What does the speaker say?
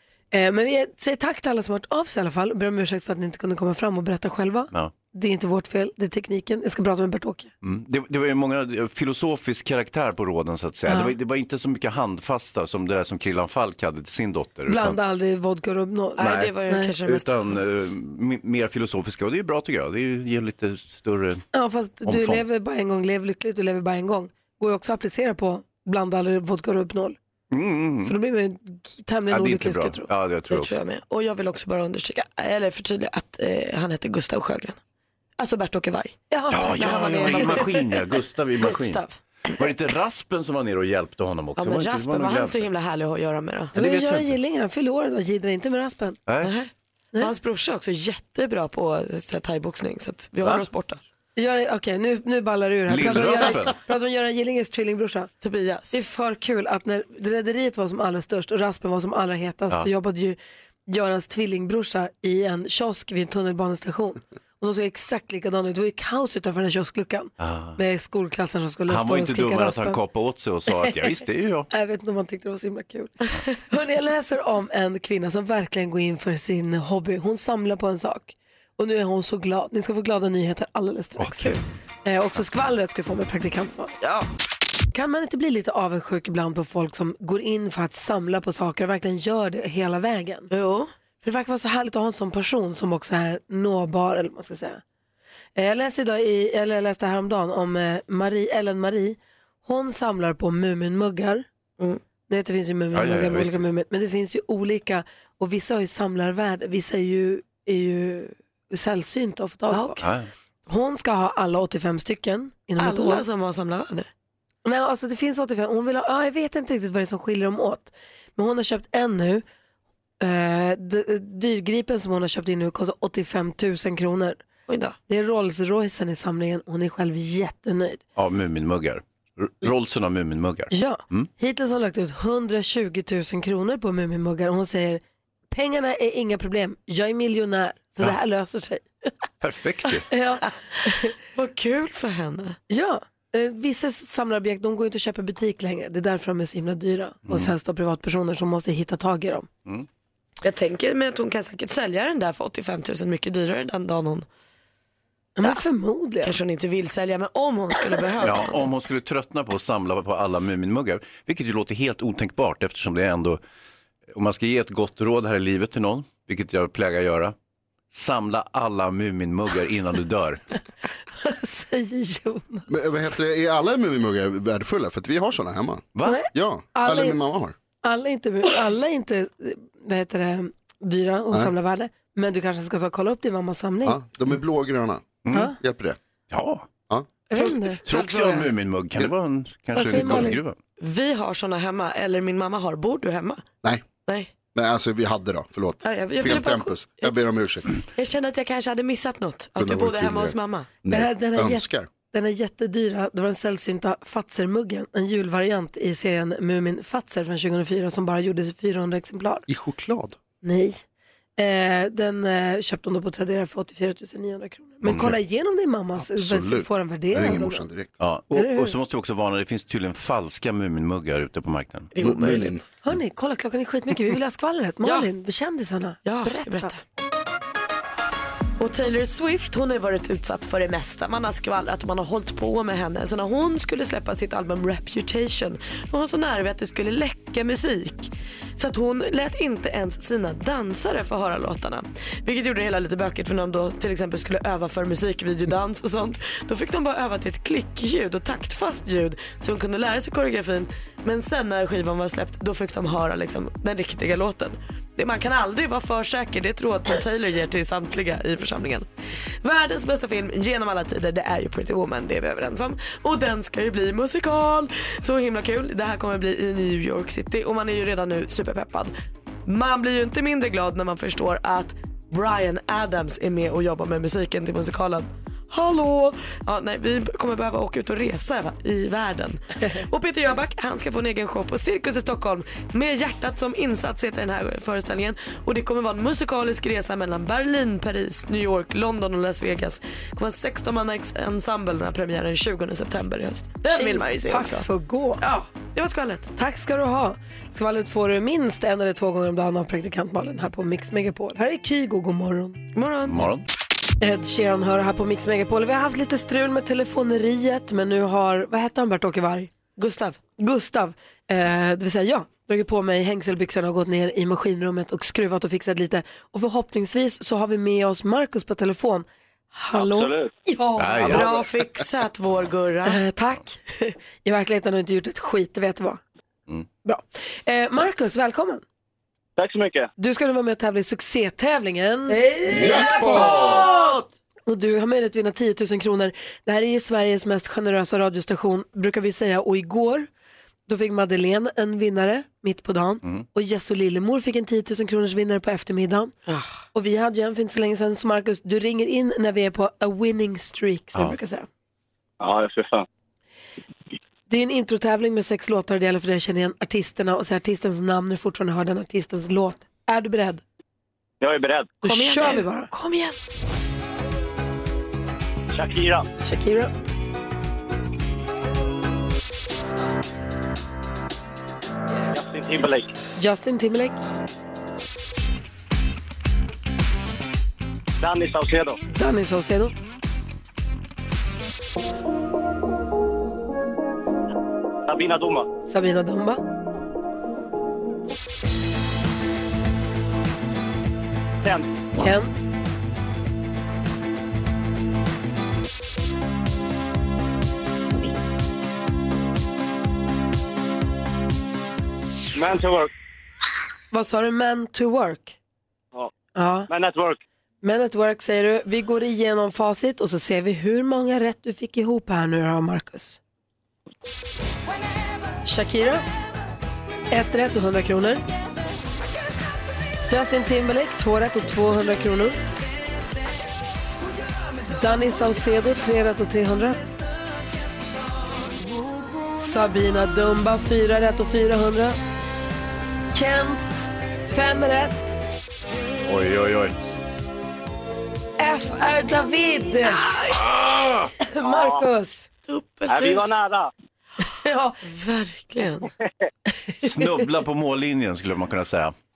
Eh, men vi säger tack till alla som har hört av sig i alla fall. Ber om ursäkt för att ni inte kunde komma fram och berätta själva. Ja. Det är inte vårt fel, det är tekniken. Jag ska prata med Bert-Åke. Mm. Det, det var ju många eh, filosofisk karaktär på råden så att säga. Det, var, det var inte så mycket handfasta som det där som Krillan Falk hade till sin dotter. Blanda aldrig vodka och Rohypnol. Nej, det var ju kanske det Utan, utan mest. eh, m- mer filosofiska och det är ju bra tycker jag. Det är ju- ger lite större... Mm, Ja, fast du Omfång. lever bara en gång, lev lyckligt, du lever bara en gång. Går ju också att applicera på blanda aldrig vodka och Rohypnol. Mm, Mm, För då blir man ju ja, tämligen det är olycklig inte ska bra. jag tro. Ja, jag tror Det också. tror jag med. Och jag vill också bara understryka, eller förtydliga att eh, han heter Gustav Sjögren. Alltså Bert-Åke Varg. Ja, när han ja, var med i ja, i Mamma maskin ja. Gustav i maskin. Gustav. Var det inte Raspen som var nere och hjälpte honom också? Ja men det inte- det Raspen, någon var han glädje? så himla härlig att göra med då? Det det var ju vet jag Göran inte. Gillingen, han fyller år idag, jiddra inte med raspen. Nej. Nej. Hans brorsa är också jättebra på eh, så här, thaiboxning så att vi håller oss borta. Göran- Okej, nu, nu ballar du ur här. Pratar om Lillraspen. Göran- Pratar om Göran Gillingens tvillingbrorsa. Tobias. Det är för kul att när rederiet var som allra störst och raspen var som allra hetast så jobbade ju Görans tvillingbrorsa i en kiosk vid en tunnelbanestation. Och de såg exakt likadana ut. Det var ju kaos utanför den här kioskluckan med skolklassen som skulle Ah. Han stå var och inte skrika dummare än att han raspen. kapade åt sig och sa att ja, visst det är ju jag. Jag vet inte om man tyckte det var så himla kul. Hörrni, jag läser om en kvinna som verkligen går in för sin hobby. Hon samlar på en sak. Och nu är hon så glad. Ni ska få glada nyheter alldeles strax. Okej. Eh, också skvallret ska vi få med praktikant ja. Kan man inte bli lite avundsjuk ibland på folk som går in för att samla på saker och verkligen gör det hela vägen? Jo. För det verkar vara så härligt att ha en sån person som också är nåbar eller vad man ska säga. Eh, Jag läste, idag i, eller jag läste häromdagen om eh, Marie, Ellen Marie. Hon samlar på Muminmuggar. Mm. Ni vet, Det finns ju Ja, Muminmuggar ja, ja, med visst, olika visst. Mumin. Men det finns ju olika och vissa har ju samlarvärde. Vissa är ju, är ju sällsynta att få tag på. Ja. Hon ska ha alla 85 stycken inom ett år. Alla som har samlarvärde. Nej, alltså det finns 85. Hon vill ha, ja, jag vet inte riktigt vad det är som skiljer dem åt. Men hon har köpt en nu. Eh, d- dyrgripen som hon har köpt in nu kostar 85 000 kronor. Oj då. Det är Rolls Roycen i samlingen. Hon är själv jättenöjd. Ja, Muminmuggar. R- Rollsen av Muminmuggar. Ja, Mm. hittills har hon lagt ut 120 000 kronor på Muminmuggar och hon säger pengarna är inga problem. Jag är miljonär så det här löser sig. Perfekt ju. Ja. Vad kul för henne. Ja, eh, vissa samlarobjekt de går inte att köpa i butik längre. Det är därför de är så himla dyra. Mm. Och sen står privatpersoner som måste hitta tag i dem. Jag tänker mig att hon kan säkert sälja den där för 85 000 mycket dyrare den dagen hon, Ja, men förmodligen. kanske hon inte vill sälja men om hon skulle behöva. Ja, om hon skulle tröttna på att samla på alla Muminmuggar, vilket ju låter helt otänkbart eftersom det är ändå, om man ska ge ett gott råd här i livet till någon, vilket jag plägar göra, samla alla Muminmuggar innan du dör. Säger Jonas. Men, vad heter det? Är alla Mumimuggar värdefulla? För att vi har sådana hemma. Va? Ja, Alla alla, är- min mamma har. Alla är inte, alla är inte eh, vad heter det, dyra och Nej. samlar värde. Men du kanske ska ta och kolla upp din mammas samling. Ja, de är blågröna. Ja. Hjälper det? Mm. Ja, Jag vet inte. tror också jag en Muminmugg. Kan det vara en, Vad kanske säger en Malin? guldgruva? Vi har sådana hemma, eller min mamma har. Bor du hemma? Nej, Nej. men alltså vi hade då. Förlåt. Ja, jag- jag ville Fel bara- tempus. Jag ber om ursäkt. Mm. Jag kände att jag kanske hade missat något. Att Kunde du ha varit bodde hemma hos tydligare. mamma. Nej, här- den här jätte- önskar. Den är jättedyra. Det var den sällsynta Fatzermuggen. En julvariant i serien Mumin Fatser från 2004 som bara gjordes i 400 exemplar. I choklad. Nej. Eh, den eh, köpte hon då på Tradera för 84 900 kronor. Men Mm. kolla igenom din mammas, så Absolut. får den Jag värderad. ringer då. morsan direkt. Ja, Eller hur? och, och så måste vi också varna, det finns tydligen falska Muminmuggar ute på marknaden. Det är Mumin. omöjligt. Hörni, kolla klockan är skitmycket. Vi vill ha skvallret. Malin, kändisarna. Ja, jag ska berätta. Och Taylor Swift hon har ju varit utsatt för det mesta. Man har skvallrat och man har hållit på med henne. Så när hon skulle släppa sitt album Reputation var hon så nära vid att det skulle läcka musik. Så att hon lät inte ens sina dansare få höra låtarna. Vilket gjorde det hela lite bökigt för när de då till exempel skulle öva för musikvideodans och sånt. Då fick de bara öva till ett klickljud och taktfast ljud så de kunde lära sig koreografin. Men sen när skivan var släppt då fick de höra liksom, den riktiga låten. Det- Man kan aldrig vara för säker, det är ett råd som Taylor ger till samtliga i församlingen. Världens bästa film genom alla tider, det är ju Pretty Woman, det är vi överens om. Och den ska ju bli musikal! Så himla kul. Det här kommer bli i New York City och man är ju redan nu superpeppad. Man blir ju inte mindre glad när man förstår att Brian Adams är med och jobbar med musiken till musikalen. Hallå! Ja, nej, vi kommer behöva åka ut och resa va, i världen. Och Peter Jöback, han ska få en egen show på Cirkus i Stockholm. Med hjärtat som insats heter den här föreställningen. Och det kommer vara en musikalisk resa mellan Berlin, Paris, New York, London och Las Vegas. Det kommer vara 16 man ensemble den här premiären 20 september i höst. Den vill man ju se också. Pax får gå. Ja, det var skvallret. Tack ska du ha. Skvallret får du minst en eller två gånger om dagen av praktikant Malin här på Mix Megapol. Här är Kygo, god morgon. Morgon. Morgon. Ed Sheeran hör här på Mix Megapol. Vi har haft lite strul med telefoneriet men nu har, vad hette han Bert-Åke Varg? Gustav. Gustav, eh, det vill säga jag, dragit på mig hängselbyxorna och gått ner i maskinrummet och skruvat och fixat lite. Och förhoppningsvis så har vi med oss Markus på telefon. Hallå? Absolut. Ja, Nej, ja. Bra fixat vår Gurra. Eh, tack. I verkligheten har du inte gjort ett skit, det vet du vad. Bra. Eh, Markus, välkommen. Tack så mycket. Du ska nu vara med och tävla i succétävlingen. Och du har möjlighet att vinna 10 000 kronor. Det här är ju Sveriges mest generösa radiostation, brukar vi säga. Och igår, då fick Madeleine en vinnare mitt på dagen. Och Jess och Lillemor fick en 10 000 kronors vinnare på eftermiddagen. Ah. Och vi hade ju en för inte så länge sedan, så Marcus, du ringer in när vi är på a winning streak, som jag brukar säga. Ja, för fan. Det är en introtävling med sex låtar, det gäller för dig att känna igen artisterna och säga artistens namn när du fortfarande hör den artistens låt. Är du beredd? Jag är beredd. Då igen kör nu. vi bara. Kom igen. Shakira, Shakira, Justin Timberlake, Justin Timberlake, Danny Saucedo, Danny Saucedo, Sabina Duma, Sabina Dumba, Ken, Ken, Man to Work, Vad sa du? Man to work? Ja. ja. Man at Work. Men at work säger du. Vi går igenom facit och så ser vi hur många rätt du fick ihop här nu då, Marcus. Shakira. Ett rätt och 100 kronor. Justin Timberlake, två rätt och 200 kronor. Danny Saucedo, tre rätt och 300. Sabina Dumba, fyra rätt och 400. Kent, fem rätt. Oj, oj, oj. FR David. Ah! Marcus. Nej, vi var nära. Ja, Verkligen. Snubbla på mållinjen skulle man kunna säga.